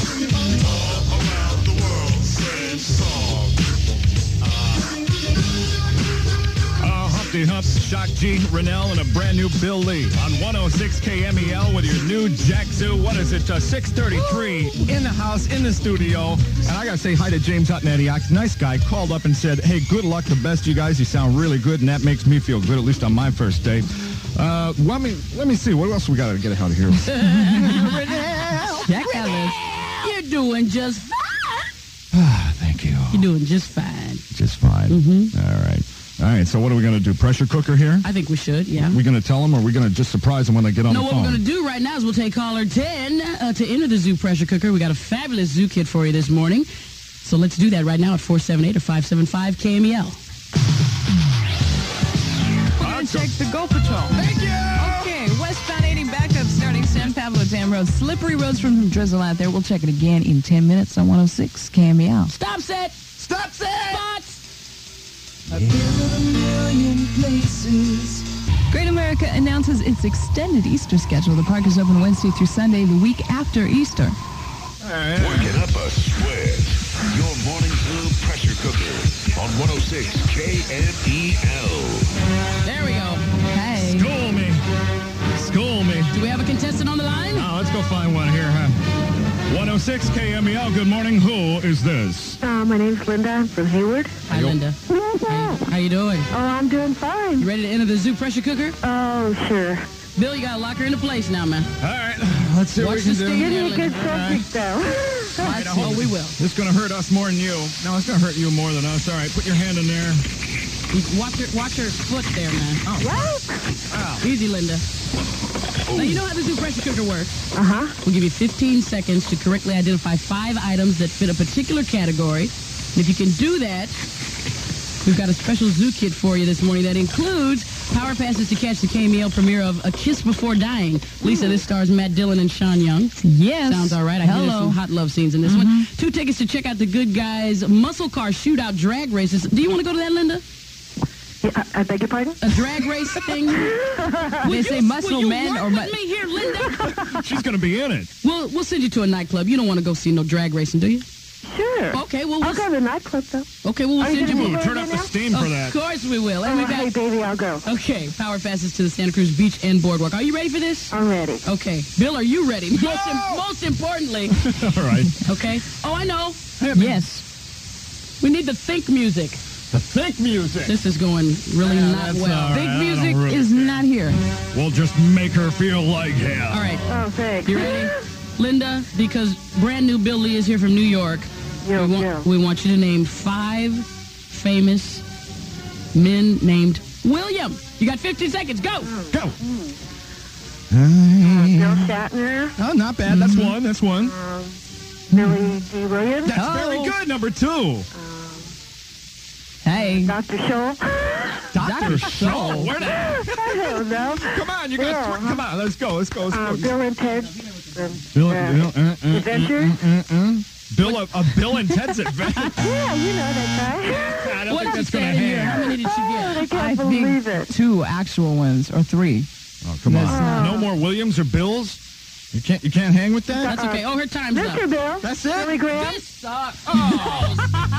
Uh, Humpty Hump, Shock G, Rennell, and a brand new Bill Lee on 106 KMEL E with your new Jack Zoo. What is it? Uh, 633 in the house, in the studio. And I got to say hi to James Hutton at Eox. Nice guy. Called up and said, hey, good luck. The best you guys. You sound really good, and that makes me feel good, at least on my first day. Uh, let me let me see. What else we got to get out of here? Jack Ellis, you're doing just fine. Thank you. You're doing just fine. Just fine. All right. All right. So what are we going to do? Pressure cooker here? Mm-hmm. I think we should, yeah. we going to tell them, or we going to just surprise them when they get on no, the what phone? we're going to do right now is we'll take caller 10 uh, to enter the zoo pressure cooker. We got a fabulous zoo kit for you this morning. So let's do that right now at 478 or 575 KMEL. We're going to check the Go Patrol. Thank you. Okay, westbound 80 backup starting San Pablo Dam Road. Slippery roads from some drizzle out there. We'll check it again in 10 minutes on 106 KMEL. Stop set! Stop set! Spots! Great America announces its extended Easter schedule. The park is open Wednesday through Sunday, the week after Easter. Working up a sweat. Your morning zoo pressure cooker on 106 E KMEL. There we go. Hey. School me. School me. Do we have a contestant on the line? Oh, let's go find one here, huh? 106 KMEL. E Good morning. Who is this? Uh, my name's Linda I'm from Hayward. Hi, Linda. oh, How you doing? I'm doing You fine. ready to enter the zoo pressure cooker? Oh, sure. Bill, you got to lock her into place now, man. All right. Let's see what Watch we can this do. thing. Give me a good Alright. subject, though. Oh, we will. This is going to hurt us more than you. No, it's going to hurt you more than us. All right. Put your hand in there. Watch her, watch her foot there, man. Oh. Easy, Linda. Oh. Now, you know how the zoo pressure cooker works. Uh-huh. Uh huh. We'll give you 15 seconds to correctly identify five items that fit a particular category. And if you can do that, we've got a special zoo kit for you this morning that includes power passes to catch the KML premiere of A Kiss Before Dying. Lisa, this stars Matt Dillon and Sean Young. Yes. Sounds all right. I hear there's Hello. Mm-hmm. some hot love scenes in this one. Two tickets to check out the good guys muscle car shootout drag races. Do you want to go to that, Linda? Yeah, I, I beg your pardon? A drag race thing? They say muscle Will you men work or... with mu- me here, Linda? She's going to be in it. we'll we'll send you to a nightclub. You don't want to go see no drag racing, do you? Sure. Okay, well I'll we'll, go to the nightclub, though. okay, well, we'll Are you send you. gonna Ooh, Where turn are up they the now? steam for that. Of course we will. And Oh, we hey, got baby, I'll go. okay power passes to the Santa Cruz Beach and Boardwalk. Are you ready for this? I'm ready. Okay, Bill, are you ready? Most im- most importantly, All right. okay. Oh, I know. Yes. We need the think music. The thick music. This is going really Yeah, not that's well. all right. Big I don't music really is care. not here. We'll just make her feel like hell. All right, Oh, thanks. you ready, Linda? Because brand new Bill Lee is here from New York. Yo, Oh, we, want, yo. we want you to name five famous men named William. You got 15 seconds. Oh, Go. Go. Uh, Bill Shatner, Oh, not bad. That's Mm-hmm. one. That's one. Billy D. Williams, Oh. That's very good. Number two. Hey. Dr. Scholl. Dr. Show. Where the- I don't know. Come on, you got Yeah. three. Come on, let's go. Let's go. Let's Uh, go. Bill and Ted. um, Bill, uh, Bill, uh, uh, Adventures? Bill, a, a Bill and Ted's adventure. Yeah, you know that guy. I don't What think did you that's say going to in here? How hang. many did you Oh, get? I can't I believe think it. two actual ones or three. Oh, come That's on. No more Williams or Bills. You can't. You can't hang with that. That's okay. Oh, her time's Mr. up. Bill. That's it? Billy Graham. This sucks. Oh,